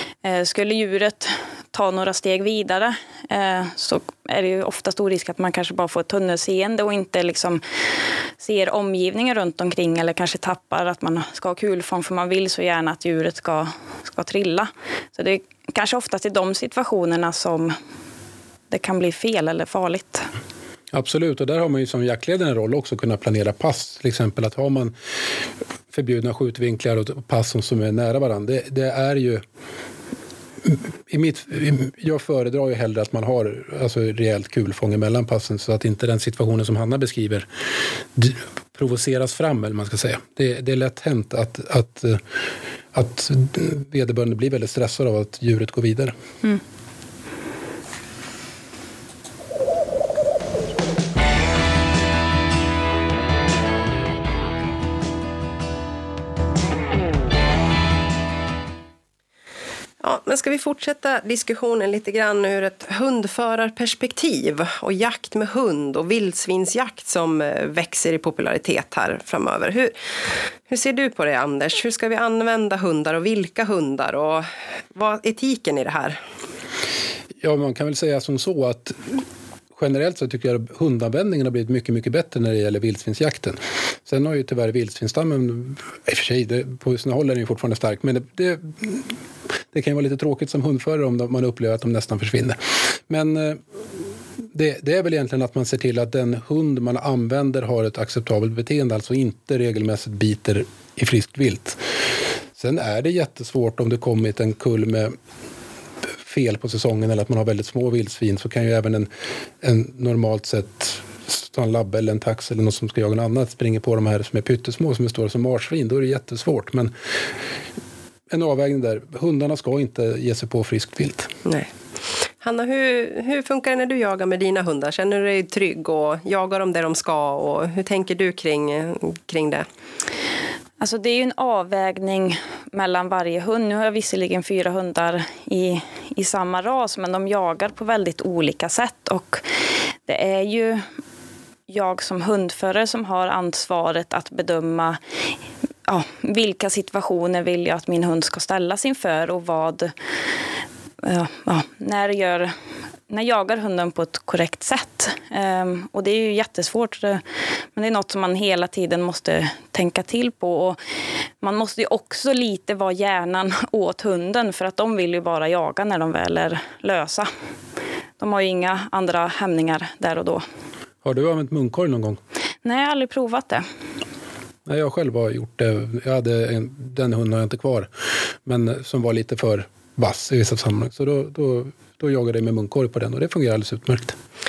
Eh, skulle djuret ta några steg vidare eh, så är det ju ofta stor risk att man kanske bara får ett tunnelseende och inte liksom ser omgivningen runt omkring eller kanske tappar att man ska ha kulfång för man vill så gärna att djuret ska, ska trilla. Så det är kanske oftast i de situationerna som det kan bli fel eller farligt. Absolut, och där har man ju som jaktledare en roll också att kunna planera pass. Till exempel att har man förbjudna skjutvinklar och pass som är nära varandra, det, det är ju i mitt, jag föredrar ju hellre att man har alltså, rejält kulfång mellan passen så att inte den situationen som Hanna beskriver provoceras fram. Eller man ska säga. Det, det är lätt hänt att, att, att vederbörande blir väldigt stressad av att djuret går vidare. Mm. Men ska vi fortsätta diskussionen lite grann ur ett hundförarperspektiv och jakt med hund och vildsvinsjakt som eh, växer i popularitet här framöver. Hur, hur ser du på det Anders? Hur ska vi använda hundar och vilka hundar och vad är etiken i det här? Ja, man kan väl säga som så att generellt så tycker jag att hundanvändningen har blivit mycket, mycket bättre när det gäller vildsvinsjakten. Sen har ju tyvärr vildsvinsstammen, i och för sig, det, på sina håll är den ju fortfarande stark, men det, det, det kan ju vara lite tråkigt som hundförare om man upplever att de nästan försvinner. Men eh, det, det, är väl egentligen att man ser till att den hund man använder har ett acceptabelt beteende, alltså inte regelmässigt biter i friskt vilt. Sen är det jättesvårt om det kommit en kull med fel på säsongen eller att man har väldigt små vildsvin så kan ju även en, en normalt sett en labbe eller en tax eller något som ska jaga något annat springer på de här som är pyttesmå som är stora som marsvin. Då är det jättesvårt. Men en avvägning där. Hundarna ska inte ge sig på friskt vilt. Nej. Hanna, hur, hur funkar det när du jagar med dina hundar? Känner du dig trygg och jagar de det de ska? Och hur tänker du kring, kring det? Alltså det är ju en avvägning mellan varje hund. Nu har jag visserligen fyra hundar i, i samma ras, men de jagar på väldigt olika sätt. Och det är ju jag som hundförare som har ansvaret att bedöma ja, vilka situationer vill jag att min hund ska ställas inför och vad... Ja, när, gör, när jagar hunden på ett korrekt sätt. Um, och det är ju jättesvårt. Men det är något som man hela tiden måste tänka till på. Och man måste ju också lite vara hjärnan åt hunden för att de vill ju bara jaga när de väl är lösa. De har ju inga andra hämningar där och då. Har du använt munkorg någon gång? Nej, jag har aldrig provat det. Nej, jag själv har gjort det. Jag hade en, den hunden har jag inte kvar, men som var lite för vass i vissa sammanhang. Så då, då, då jagade jag med munkorg på den och det fungerar alldeles utmärkt.